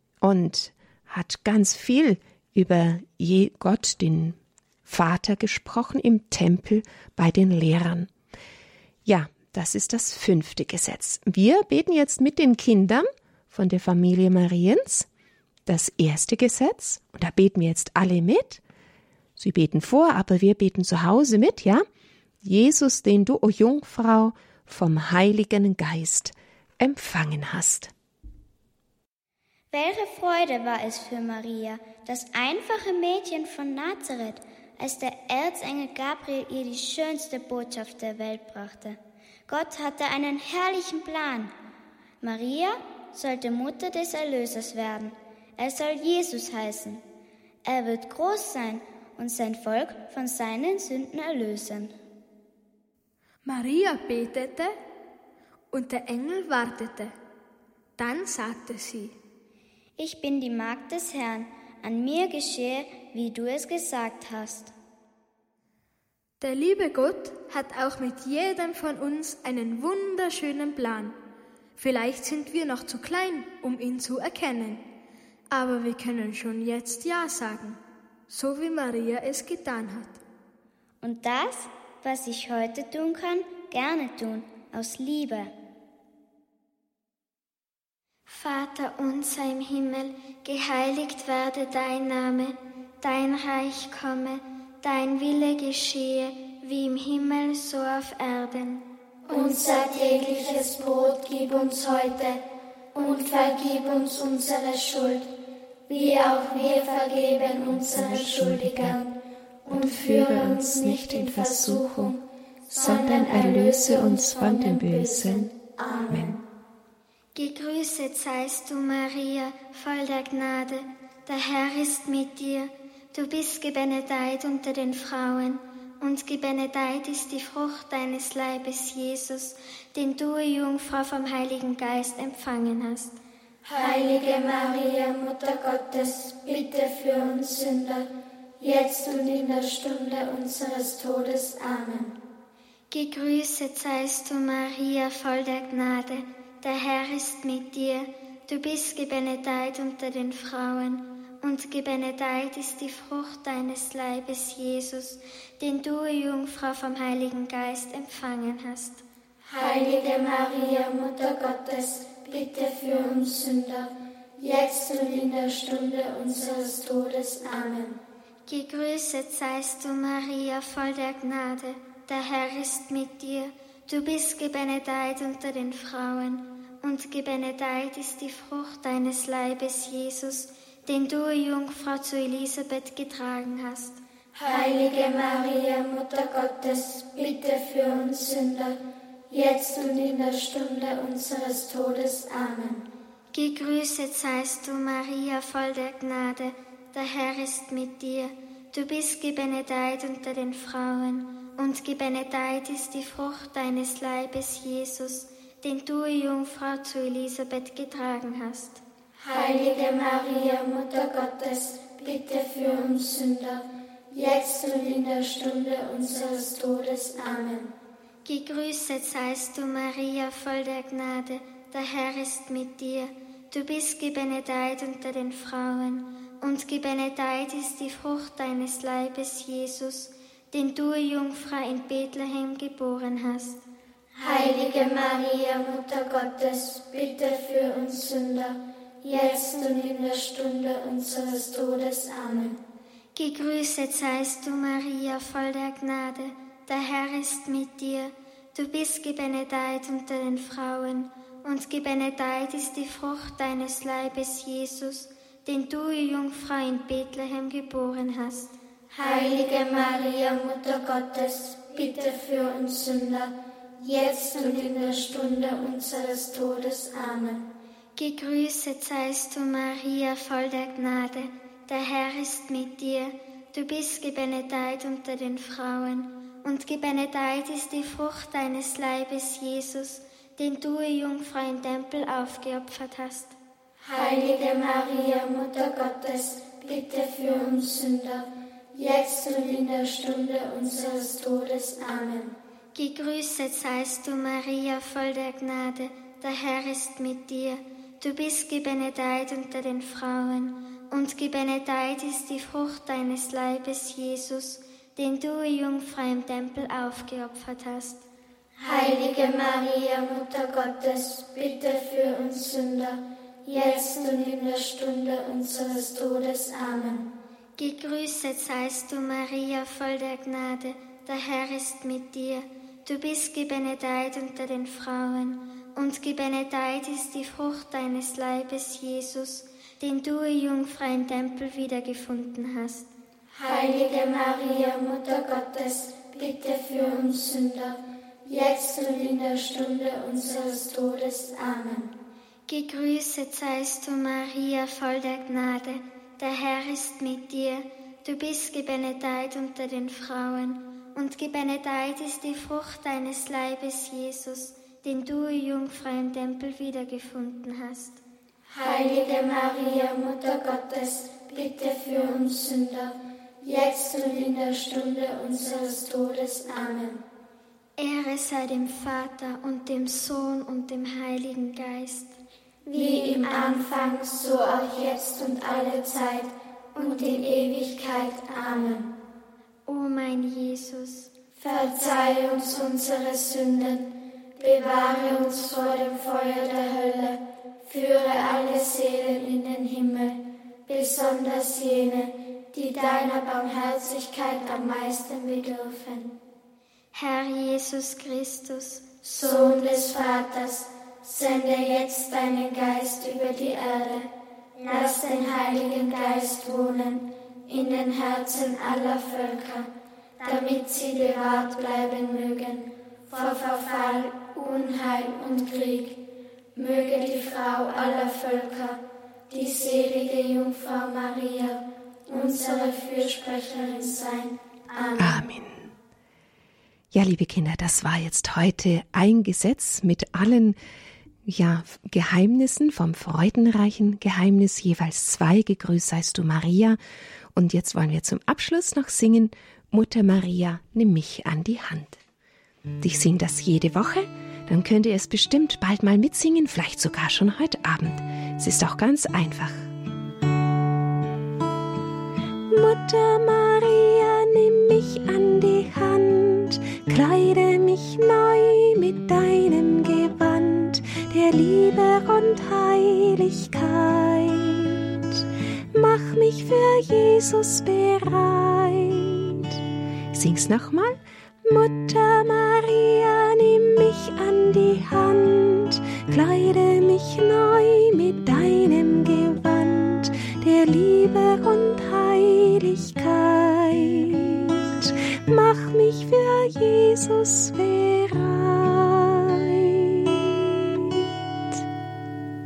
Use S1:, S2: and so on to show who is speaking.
S1: und hat ganz viel über Gott, den Vater, gesprochen im Tempel bei den Lehrern. Ja, das ist das fünfte Gesetz. Wir beten jetzt mit den Kindern von der Familie Mariens das erste Gesetz, und da beten wir jetzt alle mit. Sie beten vor, aber wir beten zu Hause mit, ja? Jesus, den du, o oh Jungfrau, vom Heiligen Geist empfangen hast.
S2: Welche Freude war es für Maria, das einfache Mädchen von Nazareth, als der Erzengel Gabriel ihr die schönste Botschaft der Welt brachte. Gott hatte einen herrlichen Plan. Maria sollte Mutter des Erlösers werden. Er soll Jesus heißen. Er wird groß sein und sein Volk von seinen Sünden erlösen.
S3: Maria betete und der Engel wartete. Dann sagte sie,
S2: Ich bin die Magd des Herrn, an mir geschehe, wie du es gesagt hast.
S3: Der liebe Gott hat auch mit jedem von uns einen wunderschönen Plan. Vielleicht sind wir noch zu klein, um ihn zu erkennen, aber wir können schon jetzt Ja sagen, so wie Maria es getan hat.
S2: Und das, was ich heute tun kann, gerne tun, aus Liebe.
S4: Vater unser im Himmel, geheiligt werde dein Name, dein Reich komme, dein Wille geschehe, wie im Himmel so auf Erden.
S5: Unser tägliches Brot gib uns heute und vergib uns unsere Schuld, wie auch wir vergeben unseren Schuldigern. Und führe uns nicht in Versuchung, sondern erlöse uns von dem Bösen. Amen.
S4: Gegrüßet seist du, Maria, voll der Gnade, der Herr ist mit dir. Du bist gebenedeit unter den Frauen, und gebenedeit ist die Frucht deines Leibes, Jesus, den du, Jungfrau, vom Heiligen Geist empfangen hast.
S5: Heilige Maria, Mutter Gottes, bitte für uns Sünder, jetzt und in der Stunde unseres Todes. Amen.
S4: Gegrüßet seist du, Maria, voll der Gnade, der Herr ist mit dir, du bist gebenedeit unter den Frauen, und gebenedeit ist die Frucht deines Leibes, Jesus, den du, Jungfrau, vom Heiligen Geist empfangen hast.
S5: Heilige Maria, Mutter Gottes, bitte für uns Sünder, jetzt und in der Stunde unseres Todes. Amen.
S4: Gegrüßet seist du, Maria, voll der Gnade, der Herr ist mit dir, Du bist gebenedeit unter den Frauen, und gebenedeit ist die Frucht deines Leibes, Jesus, den du, Jungfrau, zu Elisabeth getragen hast.
S5: Heilige Maria, Mutter Gottes, bitte für uns Sünder, jetzt und in der Stunde unseres Todes. Amen.
S4: Gegrüßet seist du, Maria, voll der Gnade, der Herr ist mit dir. Du bist gebenedeit unter den Frauen und gebenedeit ist die Frucht deines Leibes, Jesus, den du, Jungfrau, zu Elisabeth getragen hast.
S5: Heilige Maria, Mutter Gottes, bitte für uns Sünder, jetzt und in der Stunde unseres Todes. Amen.
S4: Gegrüßet seist du, Maria, voll der Gnade, der Herr ist mit dir. Du bist gebenedeit unter den Frauen und gebenedeit ist die Frucht deines Leibes, Jesus, den du, Jungfrau, in Bethlehem geboren hast.
S5: Heilige Maria, Mutter Gottes, bitte für uns Sünder, jetzt und in der Stunde unseres Todes. Amen.
S4: Gegrüßet seist du, Maria, voll der Gnade, der Herr ist mit dir. Du bist gebenedeit unter den Frauen, und gebenedeit ist die Frucht deines Leibes, Jesus, den du, Jungfrau, in Bethlehem geboren hast.
S5: Heilige Maria, Mutter Gottes, bitte für uns Sünder, jetzt und in der Stunde unseres Todes. Amen.
S4: Gegrüßet seist du, Maria, voll der Gnade, der Herr ist mit dir. Du bist gebenedeit unter den Frauen, und gebenedeit ist die Frucht deines Leibes, Jesus, den du, Jungfrau, im Tempel aufgeopfert hast.
S5: Heilige Maria, Mutter Gottes, bitte für uns Sünder, jetzt und in der Stunde unseres Todes. Amen.
S4: Gegrüßet seist du, Maria, voll der Gnade, der Herr ist mit dir. Du bist gebenedeit unter den Frauen, und gebenedeit ist die Frucht deines Leibes, Jesus, den du, Jungfrau, im Tempel aufgeopfert hast.
S5: Heilige Maria, Mutter Gottes, bitte für uns Sünder, jetzt und in der Stunde unseres Todes. Amen.
S4: Gegrüßet seist du, Maria, voll der Gnade, der Herr ist mit dir. Du bist gebenedeit unter den Frauen, und gebenedeit ist die Frucht deines Leibes, Jesus, den du, Jungfrau, im Tempel wiedergefunden hast.
S5: Heilige Maria, Mutter Gottes, bitte für uns Sünder, jetzt und in der Stunde unseres Todes. Amen.
S4: Gegrüßet seist du, Maria, voll der Gnade, der Herr ist mit dir. Du bist gebenedeit unter den Frauen, und gebenedeit ist die Frucht deines Leibes, Jesus, den du, im Tempel wiedergefunden hast.
S5: Heilige Maria, Mutter Gottes, bitte für uns Sünder, jetzt und in der Stunde unseres Todes. Amen.
S4: Ehre sei dem Vater und dem Sohn und dem Heiligen Geist.
S5: Wie im Anfang, so auch jetzt und alle Zeit und in Ewigkeit. Amen.
S4: O mein Jesus,
S5: verzeih uns unsere Sünden, bewahre uns vor dem Feuer der Hölle, führe alle Seelen in den Himmel, besonders jene, die deiner Barmherzigkeit am meisten bedürfen.
S4: Herr Jesus Christus,
S5: Sohn des Vaters, sende jetzt deinen Geist über die Erde. Lass den Heiligen Geist wohnen in den Herzen aller Völker, damit sie bewahrt bleiben mögen vor Verfall, Unheil und Krieg. Möge die Frau aller Völker, die selige Jungfrau Maria, unsere Fürsprecherin sein. Amen.
S1: Amen. Ja, liebe Kinder, das war jetzt heute ein Gesetz mit allen ja, Geheimnissen vom freudenreichen Geheimnis, jeweils zwei. Gegrüßt seist du, Maria. Und jetzt wollen wir zum Abschluss noch singen, Mutter Maria, nimm mich an die Hand. Ich singe das jede Woche, dann könnt ihr es bestimmt bald mal mitsingen, vielleicht sogar schon heute Abend. Es ist auch ganz einfach. Mutter Maria, nimm mich an die Hand, kleide mich neu mit deinem Gewand der Liebe und Heiligkeit. Mach mich für Jesus bereit. Sing's nochmal.